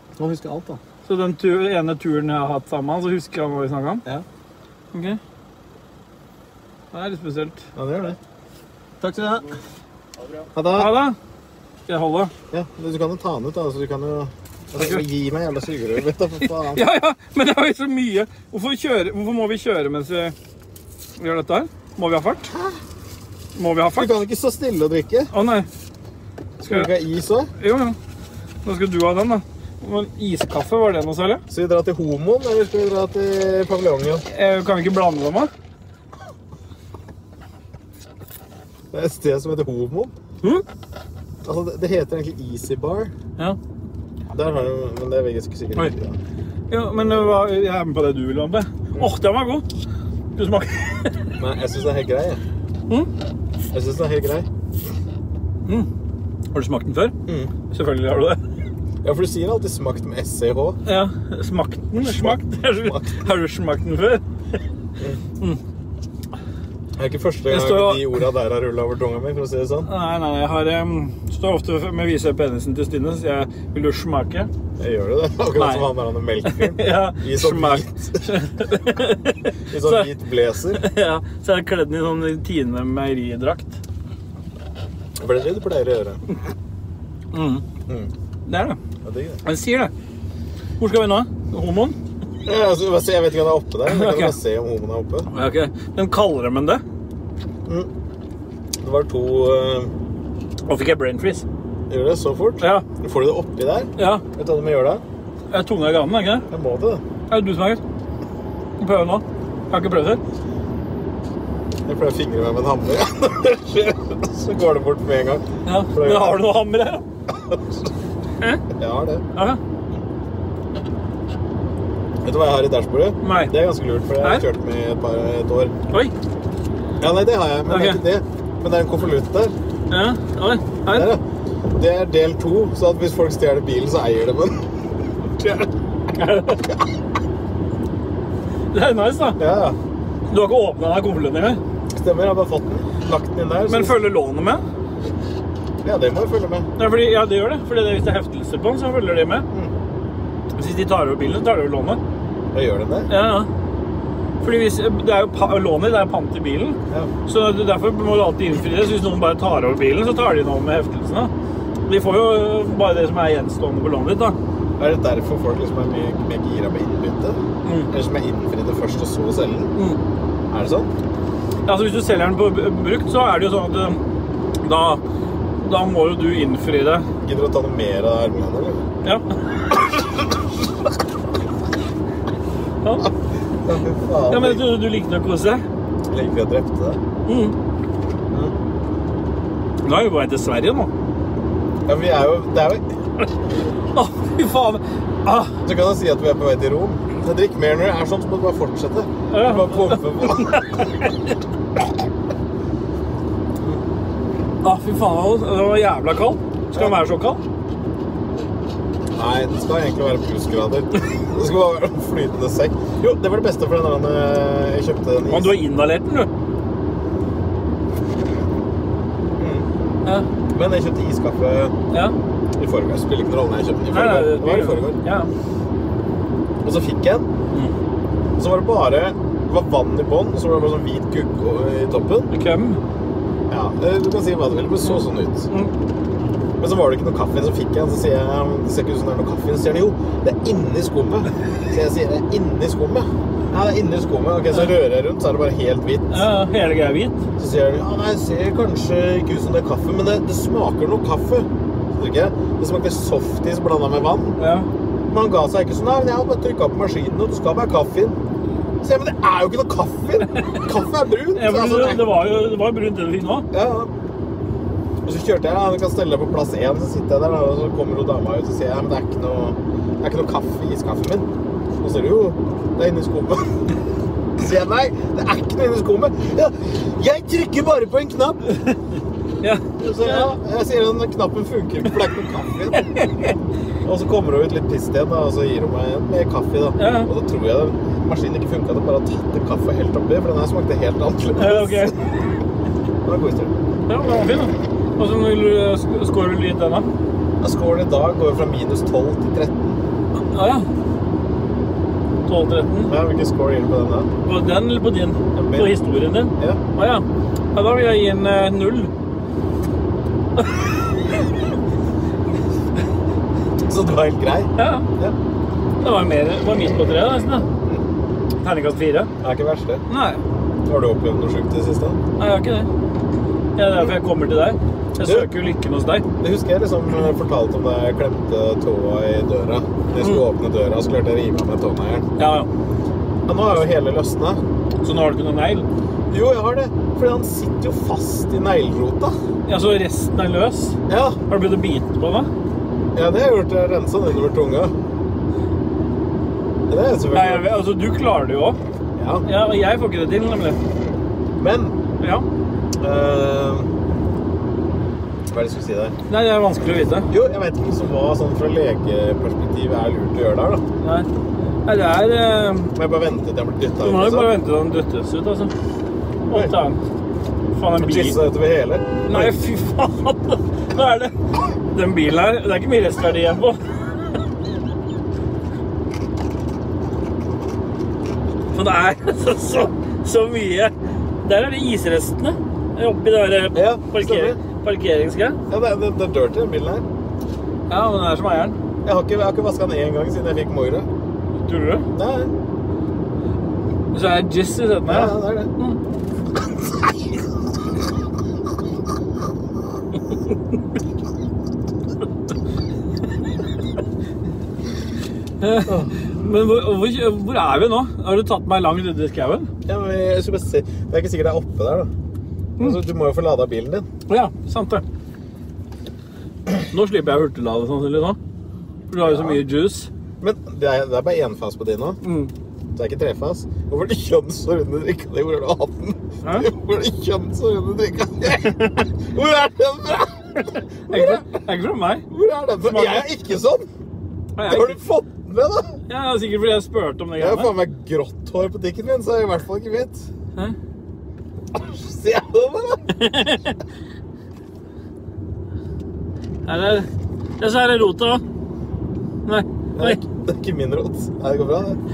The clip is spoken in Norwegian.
Han husker alt, da. Så den tu- ene turen jeg har hatt sammen med han, så husker han hva vi snakka om? Ja. Ok. Det er litt spesielt. Ja, det gjør det. Takk skal du ha. Ja, da, Ha det! Skal jeg holde? ja, men du kan jo ta han ut, da. Så du kan jo altså, Gi meg jævla sugerør, vet du. For faen. Ja, ja, men det er jo så mye. Hvorfor, kjøre, hvorfor må vi kjøre mens vi gjør dette her? Må vi ha fart? Må vi ha Du fart? kan ikke stå stille og drikke. Å nei. Skal du ikke ha is òg? Jo, jo. Nå skal du ha den, da. Men iskaffe, var det noe særlig? Skal vi dra til Homoen, eller skal vi dra til paviljongen? Eh, Kan vi ikke blande dem, da? Det er et sted som heter Homoen. Hm? Altså, det, det heter egentlig Easy Bar. Ja. Der har du, men det er vegansk sikkert Oi. ikke. Ja. ja. Men eh, hva- jeg er med på det du vil ha med. Åh, den var god. Du smaker Nei, jeg syns den er helt grei. jeg. Mm. Jeg syns den er helt grei. Har du smakt den før? Mm. Selvfølgelig har du det. Ja, for du sier alltid 'smakt med E SCH'. Ja. Smakt den? Smakt? Har du smakt den før? Det er ikke første Jeg gang står- de orda der har rulla over tunga mi, for å si det sånn. Nei, nei, jeg har um, Står ofte med å vise penisen til Stine, så jeg vil jo smake. Jeg gjør det, det. Akkurat som Nei. han der han melkefyren. Ja, I sånn smak. hvit I sånn Så- hvit blazer. Ja, så jeg har kledd den i sånn Tine meieridrakt. For det er det du pleier å gjøre. Mm. Mm. Det er det. Ja, digg det. Den sier det. Hvor skal vi nå? Homoen? Ja, altså, bare se, jeg vet ikke om det er oppe der. men Jeg kan Ok. bare se om homoen er oppe. Ja, ok. Men kaller de den det? Det var to øh, Nå fikk jeg brain freeze. Gjør det så fort? Ja. Får du det oppi der? ja. Vet du hva du må gjøre da? Jeg er tunga i ganen, er ikke det? Jeg må det, da. Er det du som er Prøv nå. Jeg har ikke prøvd før. Jeg pleier å fingre meg med en hammer. så går det bort med en gang. Ja. Men har du noe hammer her? Eh, Jeg har det. Ja. Vet du hva jeg har i dashbordet? Nei. Det er ganske lurt, for jeg har Nei. kjørt med et, par, et år. Oi. Ja, nei, det har jeg, men det er Ok. ikke det. Men det er en konvolutt der. Ja. Oi. Her. Der, ja. Det er del to, så at hvis folk stjeler bilen, så eier de den. Det er nice, da. Ja, ja. Du har ikke åpna deg konvolutten engang. Stemmer, jeg har bare fått den. Lagt den inn der. Men følger lånet med? Ja, det må jeg følge med. Ja, fordi, ja, det gjør det. Fordi det, hvis det er heftelser på den, så følger de med. Mm. Hvis de tar over bilen, så tar de over lånet. Da gjør den det. Ja, ja. Fordi hvis, eh, det er jo pa lånet, det er pant i bilen. Ja. Så det- derfor må du alltid innfri det. Så hvis noen bare tar over bilen, så tar de den over med heftelsene. De får jo øh, bare det som er gjenstående på lånet ditt, da. Er det derfor folk liksom er mye mer gira på innbytte? Mm. Eller som er innfridd det først, og så selge den? Er det sånn? Ja, Mm. Altså, hvis du selger den på b- brukt, så er det jo sånn at øh, da, da må jo du innfri det. Gidder du å ta noe mer av armene, eller? Ja. ja. Ja, fy faen. ja, men du, du likte å kose deg? Lenge før jeg drepte deg. Mm. Nå er vi på vei til Sverige nå. Ja, men vi er jo, det er jo... Å, fy faen! Ah, Så kan jeg si at vi er på vei til Rom. Men drikk mer når det er sånn, så må du bare fortsette. Du Ja. Bare pumpe på. ah, fy faen, det var jævla kald. Skal den være så kald? Nei, det skal egentlig være plussgrader. Det skal bare være en flytende sekk. Jo, det var det beste for den der eh, jeg kjøpte den Men du har inhalert den, du. Ja. Mm. Men jeg kjøpte iskaffe ja. i forgår. Spiller ikke noen rolle når jeg kjøpte den i Nei, nei, forgår. Det var i blir jo- forgår. Ja. Og så fikk jeg den. Og så var det bare det var vann i bånn, og så var det bare sånn hvit gugg i toppen. Køm. Ja, eh, du kan si hva du vil, men så sånn ut. Mm. Men så var det ikke noe kaffe, så fikk jeg den, så sier jeg det ser ikke ut som det er noe kaffe. Så sier de jo, det er inni skummet. Så jeg sier det er inni skummet. Ja, det er inni skummet. Ok, så rører jeg rundt, så er det bare helt hvitt. Ja, hele greia er hvit. Så sier de, ja, nei, det ser kanskje ikke ut som det er kaffe, men det, det smaker noe kaffe. Så drikker jeg. Det smakte softis blanda med vann. Ja. Men han ga seg ikke sånn, nei, men jeg har bare trykka på maskinen, og du skal være kaffe inn. Så jeg, men det er jo ikke noe kaffe inn. Kaffe er brun. Ja, Så men altså, det, det- det var jo det var jo brunt det du fikk nå. ja. ja. Og så kjørte jeg, ja, du kan stelle deg på plass én, så sitter jeg der, da, og så kommer jo dama ut og sier ja, men det er ikke noe, det er ikke noe kaffe i iskaffen min. Og så sier du jo, det er inni skummet. Så sier jeg nei, det er ikke noe inni skummet. Ja, jeg trykker bare på en knapp. Ja. Så ja, jeg sier den knappen funker ikke, for det er ikke noe kaffe i den. Og så kommer hun ut litt pissed igjen, da, og så gir hun meg en med kaffe. da. Ja. Og da tror jeg den maskinen ikke funka, at jeg bare har tatt en kaffe helt oppi, for den her smakte helt annerledes. Ja, ok. Ja, Det var en god historie. men den var fin, da. Og så vil du sk- score vel litt den, da? Ja, Scoren i dag går jo fra minus 12 til 13. Ja, ja. 12-13. Ja, Hvilken score gir du på den her? På den eller på din? min. På historien din? Ja. Å ja. ja. Da vil jeg gi en eh, null. Så det var helt grei. Ja. Ja. Det var mer det var midt på treet, nesten. da. Terningkast fire. Det er ikke verst, det. Mm. Nei. Har du opplevd noe sjukt i det siste? Nei, jeg har ikke det. Ja, Det er derfor jeg kommer til deg. Jeg Du- søker jo lykken hos deg. Det husker jeg liksom eh, fortalte om da jeg klemte tåa i døra. Når jeg skulle Mm. åpne døra, så klarte jeg å rive av meg tåneglen. Ja, ja. Ja, nå er jo hele løsna. Så nå har du ikke noen negl? Jo, jeg har det. Fordi han sitter jo fast i neglrota. Ja, så resten er løs? Ja, Har du begynt å bite på den? da? ja det har jeg gjort. Jeg har rensa den innover tunga. Ja, Det er Nei, jeg, selvfølgelig vet- altså, du klarer det jo òg. Ja. Ja, og jeg får ikke det til, nemlig. Men Ja. eh, Hva er det jeg skulle si der? Nei, det er vanskelig å vite. Jo, jeg vet ikke liksom hva sånn fra legeperspektiv er lurt å gjøre der, da. Nei, Nei det er eh, Må jeg bare vente til jeg blir liksom? dytta Du må jo bare vente til den døttes ut, altså. Og ta den. Faen, en bil Tisse utover hele. Nei, fy faen! Nå er det Den bilen her Det er ikke mye restverdi igjen på. For det er så, så, så mye Der er det isrestene oppi det Ja, der eh, parker, stemmer. parkeringsgreia. Ja, det er, det, det er dirty, den bilen her. Ja, men det er som eieren. Jeg har ikke, jeg har ikke vaska den én gang siden jeg fikk Moira. Tror du det? Nei, Så er det jizz i setene nei, her. da. det er det. Men hvor, hvor, hvor er vi nå? Har du tatt meg langt ute i skauen? Ja, men jeg skulle bare si, det er ikke sikkert det er oppe der, da. Mm. Altså, du må jo få lada bilen din. Ja, sant det. Nå slipper jeg hurtiglade sannsynlig nå. For du har jo så mye juice. Men det er, det er bare enfas på din nå. Mm. Det er ikke trefas. Hvorfor er det kjønns og runde drikka di? Hvor er det å ha den? Hæ? Hvor er det kjønns og runde drikka di? Hvor er den fra? Er ikke, fra- er ikke fra meg. Hvor er den fra? Jeg er ikke sånn! Jeg, Har er du ikke- fått den med, da? ja, det er sikkert fordi jeg spurte om det Jeg har greiene. faen meg grått hår på tikken min, så jeg er i hvert fall ikke hvitt. Hæ? Ser du det, da? Er det Ja, så er det rota òg. Nei. Det Nei. er ikke- det er ikke min rot. Nei, det går bra, Ja, det.